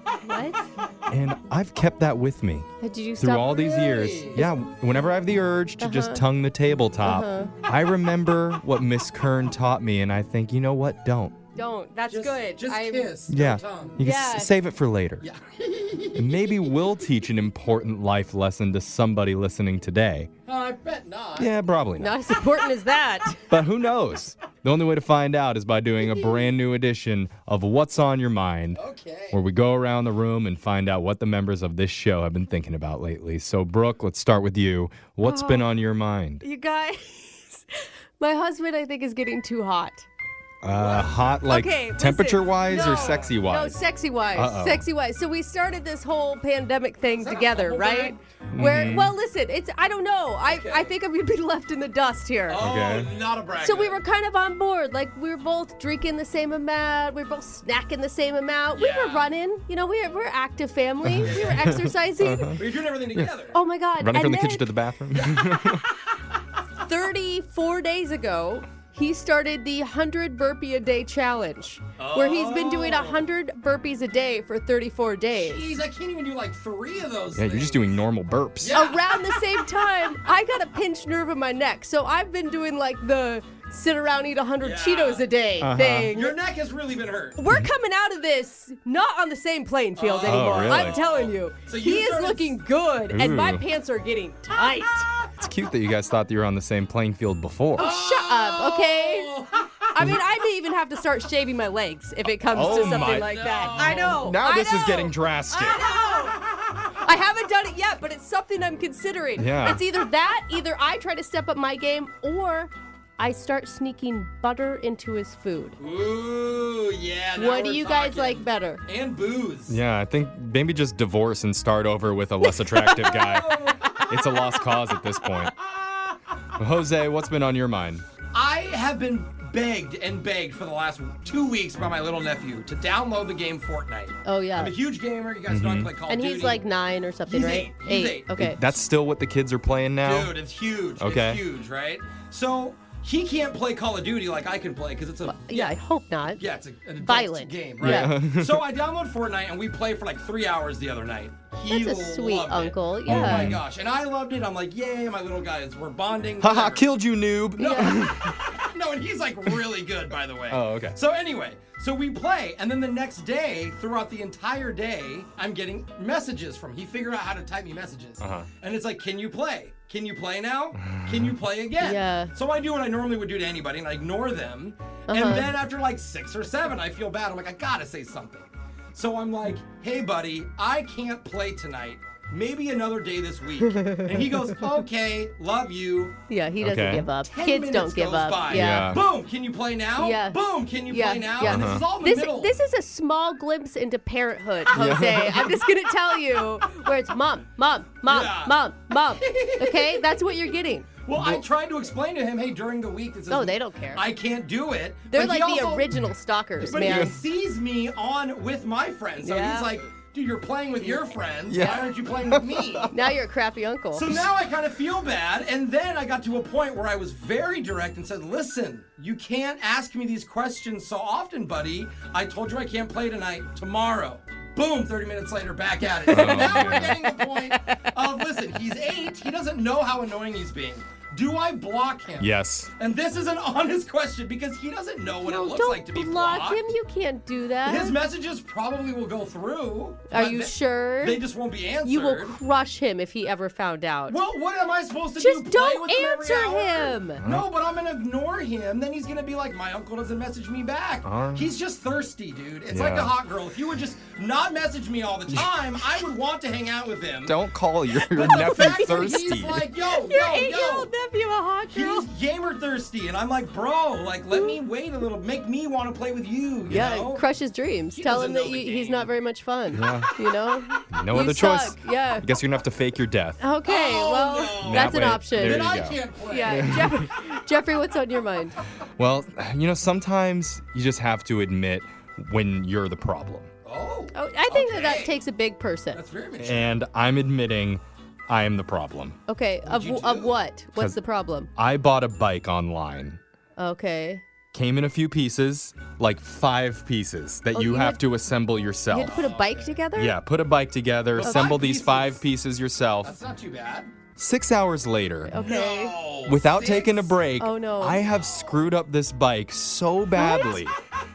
What? And I've kept that with me Did you through stop? all these years. Yeah, whenever I have the urge to just tongue the tabletop, I remember what Miss Kern taught me, and I think, you know what? Don't. Don't. That's Just, good. Just I'm- kiss. no Yeah, tongue. you can s- Yeah. save it for later. Yeah. and maybe we'll teach an important life lesson to somebody listening today. I bet not. Yeah, probably not. Not as important as that. But who knows? The only way to find out is by doing a brand new edition of What's on Your Mind. Okay. where we go around the room and find out what the members of this show have been thinking about lately. So, Brooke, let's start with you. What's been on your mind? You guys, my husband, I think, is getting too hot. Uh, hot, like okay, listen. temperature wise No. or sexy No, wise? sexy wise. Uh-oh. Sexy wise. So we started this whole pandemic thing together, whole right? Mm-hmm. Where, well, listen, it's, I don't know. I, I think I'm going to be left in the dust here. Oh, Okay. not a brag. So we were kind of on board. Like we were both drinking the same amount. We were both snacking the same amount. We were Yeah. running. You know, we were, we're active family. we were exercising. We were doing everything together. Oh my God. Uh-huh. Running and from the then kitchen to the bathroom? 34 days ago, he started the 100 burpee a day challenge, where he's been doing 100 burpees a day for 34 days. Jeez, I can't even do like three of those. yeah, you're just doing normal burps. Yeah. Around the same time, I got a pinched nerve in my neck. So I've been doing like the sit around, eat 100 Yeah. Cheetos a day Uh-huh. thing. Your neck has really been hurt. We're coming out of this not on the same playing field Oh, anymore. really? I'm telling you. So you he is started- looking good, and my Ooh. pants are getting tight. It's cute that you guys thought that you were on the same playing field before. Shut up, okay? Oh, I mean, I may even have to start shaving my legs if it comes Oh to something my- like that. No. I know. now I this is know. getting drastic. I haven't done it yet, but it's something I'm considering. Yeah. It's either that, either I try to step up my game, or I start sneaking butter into his food. Ooh, yeah. now what do we're you guys talking. like better? And booze. Yeah, I think maybe just divorce and start over with a less attractive guy. it's a lost cause at this point. Jose, what's been on your mind? I have been begged and begged for the last two weeks by my little nephew to download the game Fortnite. Oh I'm a yeah. huge gamer. You guys know Mm-hmm. I play Call And of he's Duty. like nine or something, He's right? eight. He's eight. Okay. That's still what the kids are playing now? Dude, it's huge. Okay. It's huge, right? So he can't play Call of Duty like I can play because it's a yeah, I hope not. yeah, it's a, an adult Violent. game, right? so I download Fortnite and we played for like three hours the other night. He That's a sweet loved it. uncle, Oh my yeah. gosh! And I loved it. I'm like, yay, my little guys, we're bonding. Haha, whatever. killed you, noob. Yeah. No, and he's like really good, by the way. Oh, okay. So anyway, so we play, and then the next day, throughout the entire day, I'm getting messages from. He figured out how to type me messages, Uh-huh. and it's like, can you play? Can you play now? Can you play again? Yeah. So I do what I normally would do to anybody, and I ignore them. Uh-huh. And then after like six or seven, I feel bad. I'm like, I gotta say something. So I'm like, hey buddy, I can't play tonight. Maybe another day this week. and he goes, okay, love you. yeah, he doesn't Okay. give up. 10 Kids minutes don't give goes up. By. Yeah. Yeah. Boom! Can you play now? Yeah. Oh, Boom! Can you Yeah, play now? yeah. Uh-huh. And this is all in the This, middle. this is a small glimpse into parenthood, Jose. I'm just gonna tell you where it's mom, mom, mom, Yeah. mom, mom. Okay, that's what you're getting. well, I tried to explain to him, hey, during the week, this is. No, they don't care. I can't do it. They're But he like the also- original stalkers, But man. he sees me on with my friends, so Yeah. he's like, dude, you're playing with your friends. Yeah. Why aren't you playing with me? Now you're a crappy uncle. So now I kind of feel bad, and then I got to a point where I was very direct and said, "Listen, you can't ask me these questions so often, buddy. I told you I can't play tonight. Tomorrow." Boom, 30 minutes later, back at it. So Oh, now we're man. getting the point of listen, he's eight, he doesn't know how annoying he's being. Do I block him? Yes. And this is an honest question because he doesn't know what it No, looks don't like to be block blocked. him. You can't do that. His messages probably will go through. Are but you they- sure? They just won't be answered. you will crush him if he ever found out. Well, what am I supposed to Just do? don't Play with answer him. every hour? him. No, but I'm gonna ignore him. Then he's gonna be like, my uncle doesn't message me back. Alright. He's just thirsty, dude. It's Yeah. like a hot girl. If you would just not message me all the time, I would want to hang out with him. Don't call your, your The nephew fact that thirsty. he's like, Your yo, yo, yo. eight-year-old nephew, a hot girl. He's gamer thirsty, and I'm like, bro, like, let me wait a little. Make me want to play with you. you Yeah, know? crush his dreams. Tell him doesn't that know the you, he's game. not very much fun. You know? no You other suck. choice. Yeah. I guess you're gonna have to fake your death. Okay, Oh, well, no. that's That an way- option. there Then you I go. can't play. Yeah, Jeff- Jeffrey, what's on your mind? Well, you know, sometimes you just have to admit when you're the problem. Oh. Oh, I think that that okay. takes a big person. That's very mature. And I'm admitting I am the problem. Okay, of, you of do? what? What's the problem? I bought a bike online. Okay. Came in a few pieces, like five pieces that Oh, you, you have had- to assemble yourself. You had to put a bike together? yeah, put a bike together, assemble five these pieces? five pieces yourself. That's not too bad. Six hours later, Okay. No, without six? taking a break, Oh, no. I have screwed up this bike so badly.